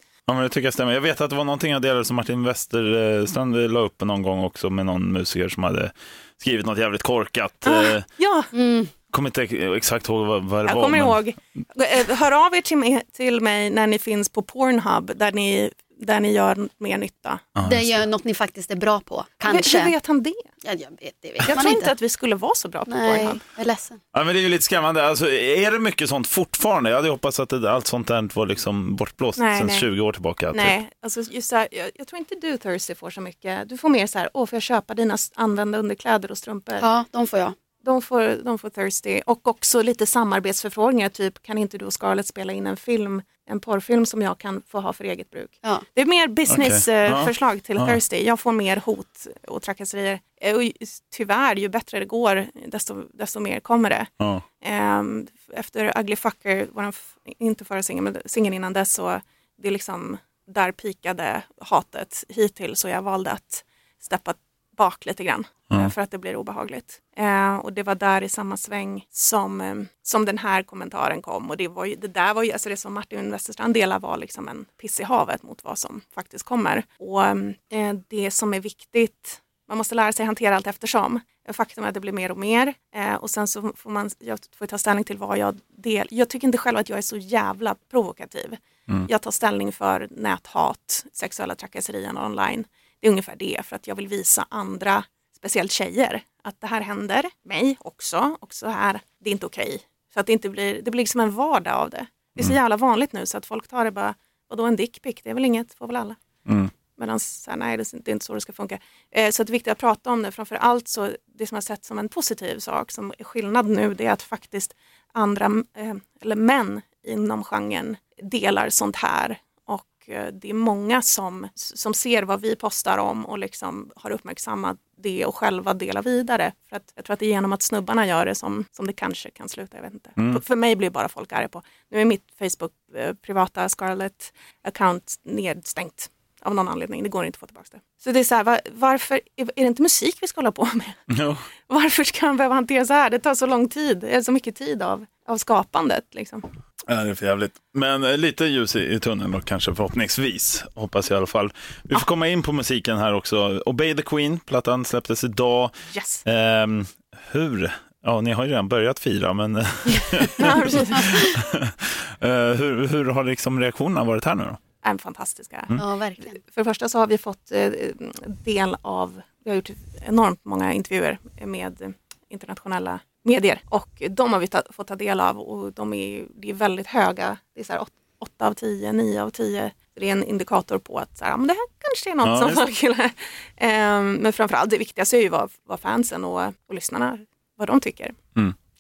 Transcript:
Ja, men det tycker jag stämmer. Jag vet att det var någonting jag delade som Martin Westerstrand la upp någon gång också med någon musiker som hade skrivit något jävligt korkat. Eh, Ja, Mm. Kommer inte exakt ihåg vad, vad det jag var. kommer men- ihåg. Eh, Hör av er till mig, till mig när ni finns på Pornhub där ni, där ni gör mer nytta. Ja, Det ju något ni faktiskt är bra på. Kanske. hur vet han det? Ja, jag vet, det vet Jag man tror inte. att vi skulle vara så bra på Nej, Pornhub. jag är ledsen. Ja, men det är ju lite skrämmande. Alltså, är det mycket sånt fortfarande? Jag hade hoppats att det, allt sånt där var liksom bortblåst Nej, sedan nej. 20 år tillbaka. Typ. Nej, alltså just så här, jag, jag tror inte du Thursday får så mycket. Du får mer så här, åh får jag köpa dina använda underkläder och strumpor? Ja, de får jag. De, får, de får Thirsty och också lite samarbetsförfrågningar, typ kan inte du och Scarlett spela in en film, en porrfilm som jag kan få ha för eget bruk? Ja. Det är mer businessförslag till Ja. Thirsty. Jag får mer hot och trakasserier. Eh, Och tyvärr, ju bättre det går, desto, desto mer kommer det. Ja. Ehm, efter Ugly Fucker, var den f- inte förra singeln, men singeln innan dess, så det är liksom där pikade hatet hittills så jag valde att steppa bak lite grann eh, för att det blir obehagligt. Eh, och det var där i samma sväng som, eh, som den här kommentaren kom och det, var ju, det där var ju, alltså det som Martin Westerstrand delar var liksom en piss i havet mot vad som faktiskt kommer. Och eh, det som är viktigt man måste lära sig hantera allt eftersom. Faktum är att det blir mer och mer eh, och sen så får man jag får ta ställning till vad jag del. Jag tycker inte själv att jag är så jävla provokativ. Jag tar ställning för näthat, sexuella trakasserier online. Det är ungefär det för att jag vill visa andra, speciellt tjejer, att det här händer mig också och så här, det är inte okej. Så att det inte blir, det blir liksom en vardag av det. Det är så jävla vanligt nu så att folk tar det bara, vadå en dickpic, det är väl inget, får väl alla. Mm. Medan så här, nej, det det är inte så det ska funka. Eh, så det är viktigt att prata om det. Framför allt så det som jag sett som en positiv sak som är skillnad nu det är att faktiskt andra, eh, eller män inom genren delar sånt här. Eh, det är många som, som ser vad vi postar om och liksom har uppmärksammat det och själva delar vidare. För att, jag tror att det är genom att snubbarna gör det som, som det kanske kan sluta. Jag vet inte. För, för mig blir bara folk arga på. Nu är mitt Facebook eh, privata Scarlett account nedstängt av någon anledning. Det går inte att få tillbaka det. Så det är så här, var, varför, är är det inte musik vi ska hålla på med? Jo. Varför ska man behöva hantera så här? Det tar så lång tid, det är så mycket tid av, av skapandet. Liksom. Ja, det är för jävligt. Men eh, lite ljus i, i tunneln då kanske förhoppningsvis. Hoppas jag i alla fall. Vi får komma in på musiken här också. Obey the Queen, plattan släpptes idag. Yes. Ehm, hur? Ja, ni har ju redan börjat fira, men Ja, precis. eh, hur, hur har liksom reaktionerna varit här nu då? är fantastiska. Ja, verkligen. För det första så har vi fått eh, del av, vi har gjort enormt många intervjuer med internationella medier och de har vi ta, fått ta del av och de är, det är väldigt höga, det är så här 8 av 10, 9 av 10. Det är en indikator på att så här, men det här kanske är något Ja, som folk gillar. Ehm, men framförallt det viktigaste är ju vad, vad fansen och, och lyssnarna, vad de tycker. Mm.